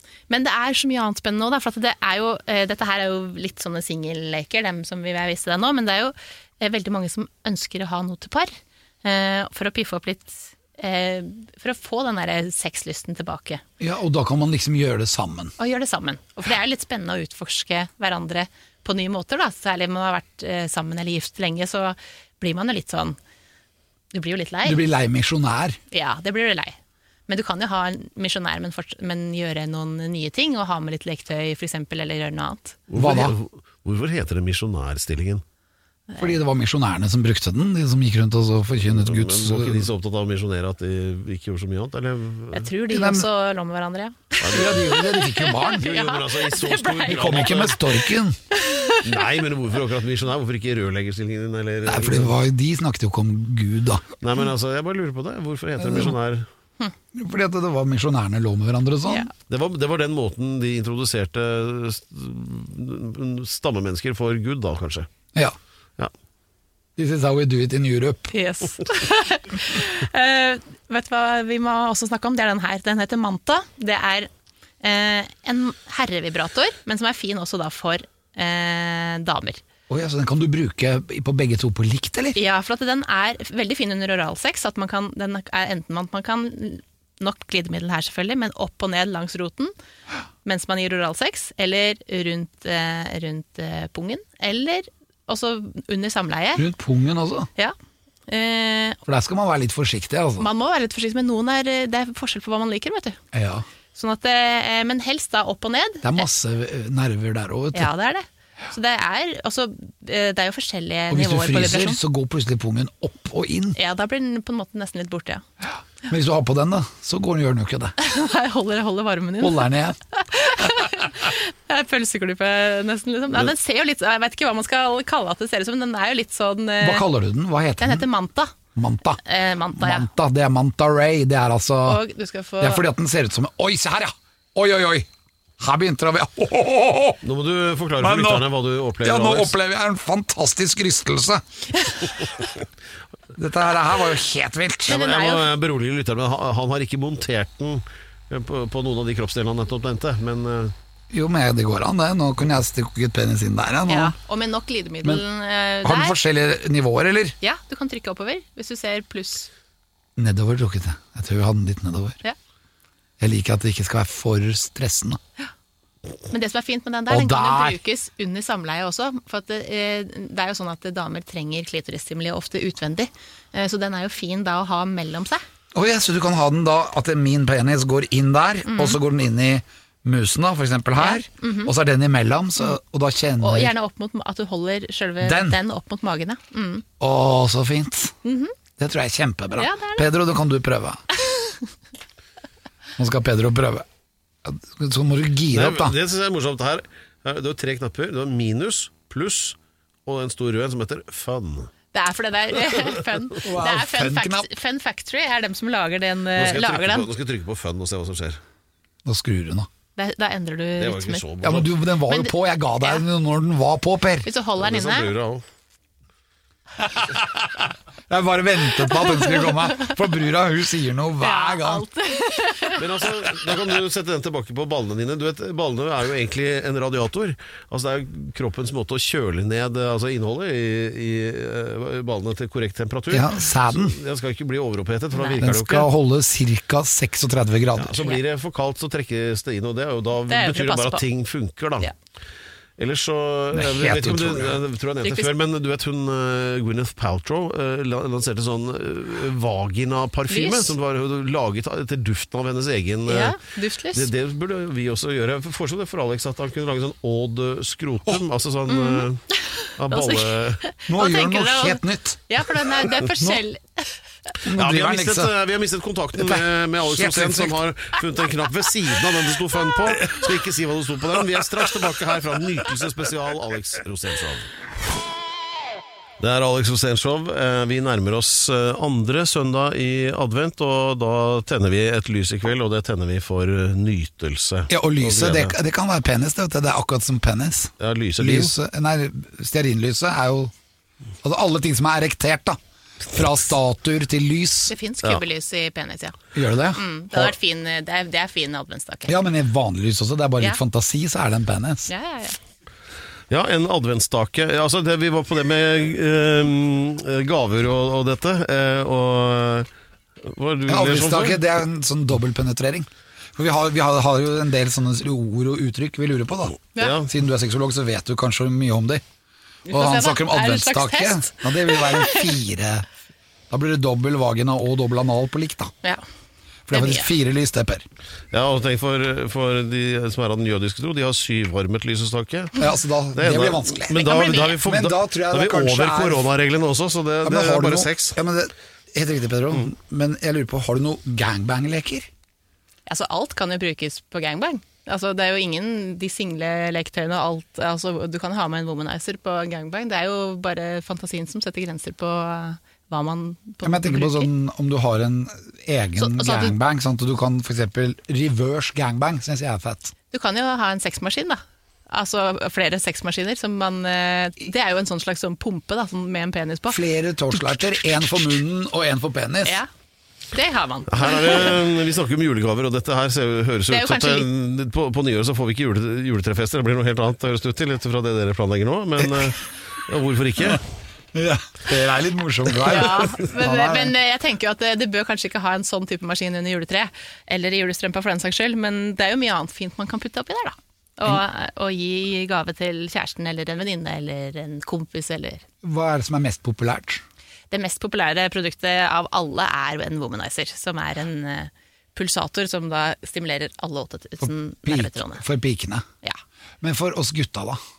Men det er så mye annet spennende òg, for at det er jo, eh, dette her er jo litt sånne singelleker, dem som vi vil vise deg nå, men det er jo eh, veldig mange som ønsker å ha noe til par. eh, For å piffe opp litt eh, For å få den der sexlysten tilbake. Ja, Og da kan man liksom gjøre det sammen. Og gjøre det sammen. Og for det er jo litt spennende å utforske hverandre på nye måter, da. Særlig om man har vært eh, sammen eller gift lenge, så blir man jo litt sånn Du blir jo litt lei. Du blir lei misjonær. Ja, det blir du lei. Men du kan jo ha en misjonær, men, forts- men gjøre noen nye ting. Og ha med litt lektøy, f.eks., eller gjøre noe annet. Hva da? Hvorfor heter det misjonærstillingen? Fordi det var misjonærene som brukte den. De som gikk rundt og så forkynnet Men Guds eh, Var ikke de så opptatt av å misjonere at de ikke gjorde så mye annet? Eller? Jeg tror de Nei, men- også lå med hverandre, ja. Ja, de gjorde det. De fikk jo barn. Jo, jo, men altså, i så det stor ble- grad De kom ikke med storken. Nei, men hvorfor akkurat misjonær? Hvorfor ikke rørleggerstillingen din? Eller, Nei, for det var, jo- de snakket jo ikke om Gud, da. Nei, men altså, jeg bare lurer på det. Hvorfor heter det misjonær? Fordi at det var misjonærene lå med hverandre og sånn. Ja. Det var, det var den måten de introduserte st- stammemennesker for Gud, da, kanskje. Ja. Ja. This is how we do it in Europe. Yes. Eh, vet du hva vi må også snakke om? Det er den her. Den heter Manta. Det er eh, en herrevibrator, men som er fin også da for eh, damer. Å ja, så den kan du bruke på begge to på likt, eller? Ja, for at den er veldig fin under oralsex. At man kan, den er enten at man kan nok glidemiddel her, selvfølgelig, men opp og ned langs roten mens man gir oralsex, eller rundt, eh, rundt eh, pungen, eller også under samleie. Rundt pungen også. Ja. Eh, For der skal man være litt forsiktig, altså. man må være litt forsiktig, men noen er, eh, det er forskjell på hva man liker, vet du. Ja. Sånn at, eh, men helst da opp og ned. Det er masse eh, nerver der òg, vet du. Ja, det er det. Så det er, altså, eh, det er jo forskjellige Og hvis du nivåer på fryser, vibrasjon. så går plutselig pungen opp og inn. Ja, da blir den på en måte nesten litt borte, ja. Men hvis du har på den, da, så går den, gjør den jo ikke det. Jeg holder, holder varmen din. Holder den igjen. Det er Pølseklype, nesten. liksom. Nei, den ser jo litt, Jeg vet ikke hva man skal kalle at det ser ut som, men den er jo litt sånn eh, Hva kaller du den? Hva Den heter den? heter Manta. Manta. Eh, Manta, ja. Manta, Det er Manta Ray. Det er altså Og du skal få Det er fordi at den ser ut som en Oi, se her, ja! Oi, oi, oi! Her begynte det å være Nå må du forklare Men for nå- lytterne hva du opplever. Ja, nå Alex. opplever jeg en fantastisk rystelse. Dette her, her var jo helt vilt. Men den er Jeg jo må eh, berolige lytterne med at han- han har ikke montert den eh, på, på noen av de kroppsdelene han nettopp nevnte, men eh, Jo mer det går an, det. Nå kunne jeg stukket penis inn der. jeg, Nå. Ja, og med nok glidemiddel eh, Har den der. forskjellige nivåer, eller? Ja, du kan trykke oppover hvis du ser pluss. Nedover trukket jeg. Jeg tror vi hadde den litt nedover. Ja. Jeg liker at det ikke skal være for stressende. Men det som er fint med den der, Og den kan der! jo brukes under samleie også. For at, eh, det er jo sånn at damer trenger klitorisstimuli ofte utvendig. Eh, så den er jo fin da å ha mellom seg. Å ja, så du kan ha den da at min penis går inn der, Mhm. og så går den inn i musen, da, for eksempel her. Og så er den imellom, så, og da kjenner Mm. Og gjerne opp mot, at du holder selve Den. den, opp mot magen. ja. Mm. Å, så fint. Det tror jeg er kjempebra. Mhm. Ja, det er det. Pedro, nå kan du prøve. Nå skal Pedro prøve. Så må du gire opp, da. Det, det synes jeg er morsomt her. her. Du har tre knapper. Du har minus, pluss og en stor rød en som heter fun. Det er for det der fun. det er fun, fun knapp. fact, fun Factory er dem som lager den. Nå eh, skal, jeg Lager trykke på, den. nå skal jeg trykke på fun og se hva som skjer. Nå skrur du nå. Da, da endrer du Det var jo rytmer. ikke så Ja, men du, Den var jo Men- på, jeg ga deg den når den var på, Per. Hvis du holder den Det er sånn inne brura også. Jeg bare ventet på at den skulle komme. For brura hun sier noe hver ja, gang. alt. Men altså, da kan du sette den tilbake på ballene dine. Du vet, Ballene er jo egentlig en radiator. Altså Det er jo kroppens måte å kjøle ned eh, altså innholdet i, i eh, ballene til korrekt temperatur. Ja, sæden. Så Den skal ikke bli overopphetet, for da Nei. virker Den det jo ikke. skal holde ca. 36 grader. Så blir det for kaldt, så trekkes det inn, og det, er jo da Det er jo betyr til å det bare passe at på. ting funker, da. Ja. Ellers så eh, Det er jeg helt vet ikke om du, utrolig. jeg tror jeg nevnte det Typisk. før, men du vet hun eh, Gwyneth Paltrow eh, la- lanserte sånn eh, vagina-parfyme, Lys. som var laget etter duften av hennes egen eh, Ja, duftlys. Det, det burde vi også gjøre. Foreslå det for Alex at han kunne lage sånn Odd Skrotum, altså sånn Mm. eh, av Altså, balle... Nå Hva gjør den noe tenker dere om- helt nytt. Ja, for den er, det er forskjell. Nå Ja, vi, driver har den mistet, liksom. eh, vi har mistet kontakten Dette er med, med Alex helt Rosén, som sinnssykt. har funnet en knapp ved siden av den det sto fun på. Skal ikke si hva det sto på den. Vi er straks tilbake her fra Nytelsesspesial Alex Rosénshow. Det er Alex Rosénshow. Eh, Vi nærmer oss eh, andre søndag i advent, og da tenner vi et lys i kveld, og det tenner vi for eh, nytelse. Ja, og lyset, det, glede. det kan være penis. Det, vet du. det er akkurat som penis. Ja, lyset din. Lyset, nei, stearinlyset er jo Altså alle ting som er erektert, da. Fra statuer til lys. Det fins kubbelys i penis, ja. Gjør det det? Mm, det, har vært fin, det, er, det er fin adventsstake. Ja, men i vanlig lys også. Det er bare litt Ja. fantasi, så er det en penis. Ja, ja, ja. Ja, en adventsstake. Ja, Altså, det, vi var på det med eh, gaver og, og dette, eh, og hva er det du Ja, ler sånn for? Avlivstaket, det er en sånn dobbeltpenetrering. For vi har, vi har, har jo en del sånne ord og uttrykk vi lurer på, da. Ja. Siden du er sexolog, så vet du kanskje mye om dem. Vi Og får se, han da. snakker om Er det en slags adventstaket. test? Ja, det vil være en fire Da blir det dobbel vagina og dobbel anal på likt, da. Ja. For det er Det blir- faktisk fire lystepper. Ja, og tenk for, for de som er av den jødiske tro, de har syvarmet lysestake. Ja, så da, det, ene- blir vanskelig. Men Det da, kan bli da er vi, mye. for, Men da, da tror jeg da er det vi kanskje over er- koronareglene også, så det, Ja, men det er har du bare Mm. noe- seks. Ja, men det, helt riktig, Pedro. Men jeg lurer på, har du noen gangbang-leker? Altså, alt kan jo brukes på gangbang. Altså, det er jo ingen de single leketøyene og alt altså, Du kan ha med en womanizer på gangbang. Det er jo bare fantasien som setter grenser på eh, hva man på Ja, men jeg tenker på sånn, om du har en egen Så- så at du- gangbang, sånn at du kan for eksempel reverse gangbang, synes jeg er fett. Du kan jo ha en sexmaskin, da. Altså flere sexmaskiner som man eh, Det er jo en sånn slags sånn pumpe da, sånn med en penis på. Flere torchlighter, en for munnen og en for penis. Ja, det har man. Her er det, vi snakker om julegaver, og dette her ser, jo- høres jo Det er ut jo som at det, på, på nyåret så får vi ikke jule, juletrefester. Det blir noe helt annet, høres det ut til, ut fra det dere planlegger nå. Men eh, ja, hvorfor ikke? Ja, det er litt morsomt. det her. Ja, Ja, men, det er det. men eh, jeg tenker jo at det, det bør kanskje ikke ha en sånn type maskin under juletreet, eller i julestrømpa for den saks skyld, men det er jo mye annet fint man kan putte oppi der, da. Mm. Og, eh, og gi gave til kjæresten eller en venninne eller en kompis eller Hva er det som er mest populært? Det mest populære produktet av alle er en womanizer, som er en eh, pulsator som da stimulerer alle 8000 Pik, nervetrådene. for pikene. Ja. Men for oss gutta, da?